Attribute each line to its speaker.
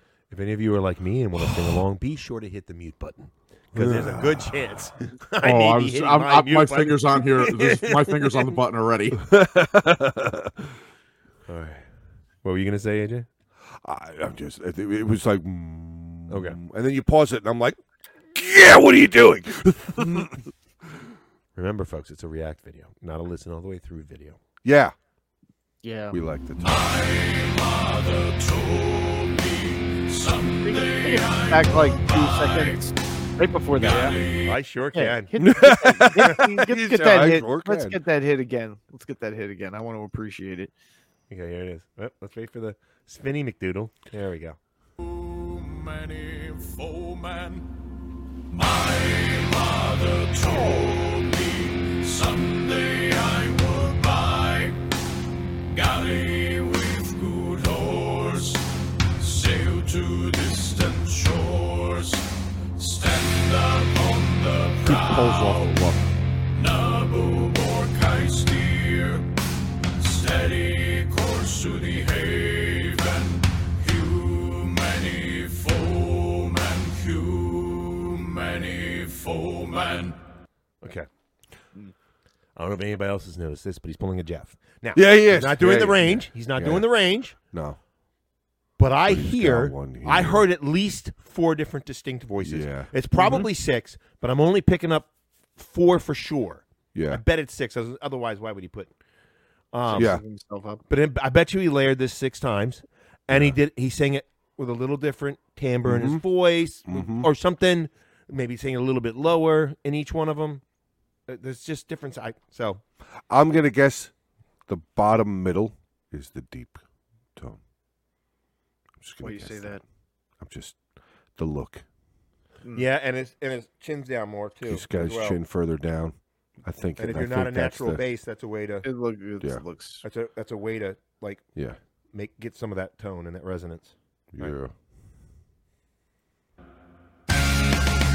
Speaker 1: If any of you are like me and want to sing along, be sure to hit the mute button because there's a good chance I
Speaker 2: oh,
Speaker 1: may
Speaker 2: I
Speaker 1: be
Speaker 2: was,
Speaker 1: hitting
Speaker 2: I'm,
Speaker 1: my
Speaker 2: I'm,
Speaker 1: mute
Speaker 2: my
Speaker 1: button.
Speaker 2: fingers on here. This, my fingers on the button already.
Speaker 1: All right. What were you gonna say, AJ?
Speaker 3: I, I'm just. It, it was like. mm,
Speaker 1: Okay.
Speaker 3: And then you pause it, and I'm like, "Yeah, what are you doing?"
Speaker 1: Remember, folks, it's a react video, not a listen all the way through video.
Speaker 3: yeah,
Speaker 4: Yeah.
Speaker 3: we like the. Time.
Speaker 4: Back like two seconds right before that.
Speaker 1: I sure
Speaker 4: Yeah.
Speaker 1: can.
Speaker 4: Hit- Get, that- get-
Speaker 3: You
Speaker 4: get
Speaker 3: said I
Speaker 4: that hit.
Speaker 3: sure
Speaker 4: Let's
Speaker 3: can.
Speaker 4: get that hit again. Let's get that hit again. I want to appreciate it.
Speaker 1: Okay, here it is. Well, let's wait for the spinny McDoodle. There we go.
Speaker 5: Too many foemen. My mother told me someday I would buy galley with good oars, sail to distant shores, stand upon the prow, nabu or kite steer, steady course to the haven. Humany foemen, humany foemen.
Speaker 1: Okay. I don't know if anybody else has noticed this, but he's pulling a Jeff. Now,
Speaker 3: Yeah, he
Speaker 1: He's
Speaker 3: is.
Speaker 1: not doing
Speaker 3: Yeah,
Speaker 1: the
Speaker 3: he is.
Speaker 1: range. He's not
Speaker 3: Yeah,
Speaker 1: doing
Speaker 3: yeah.
Speaker 1: the range.
Speaker 3: No.
Speaker 1: But I
Speaker 3: he's got
Speaker 1: hear,
Speaker 3: one
Speaker 1: I
Speaker 3: here.
Speaker 1: heard at least four different distinct voices.
Speaker 3: Yeah. Mm-hmm.
Speaker 1: It's probably six, but I'm only picking up four for sure. I
Speaker 3: Yeah.
Speaker 1: bet it's six. oth- Otherwise, why would he put? Um,
Speaker 3: Yeah.
Speaker 4: Give Himself up.
Speaker 1: But it, I bet you he layered this six times, and he did. He sang it with a little different timbre in
Speaker 3: Mm-hmm.
Speaker 1: his voice,
Speaker 3: Mhm.
Speaker 1: or something. Maybe singing a little bit lower in each one of them. There's just different. I, so
Speaker 3: I'm gonna guess the bottom middle is the deep tone. I'm just gonna
Speaker 4: Why you
Speaker 3: guess
Speaker 4: say that?
Speaker 3: I'm just the look.
Speaker 1: yeah, and his and his chin's down more too.
Speaker 3: He's got
Speaker 1: as
Speaker 3: his
Speaker 1: well.
Speaker 3: chin further down. I think.
Speaker 1: And if
Speaker 3: I
Speaker 1: you're not a
Speaker 3: think that's
Speaker 1: natural
Speaker 3: the-
Speaker 1: bass, that's a way to
Speaker 4: It, look, it
Speaker 3: Yeah.
Speaker 4: looks.
Speaker 1: that's a that's a way to like
Speaker 3: yeah,
Speaker 1: make get some of that tone and that resonance.
Speaker 3: yeah.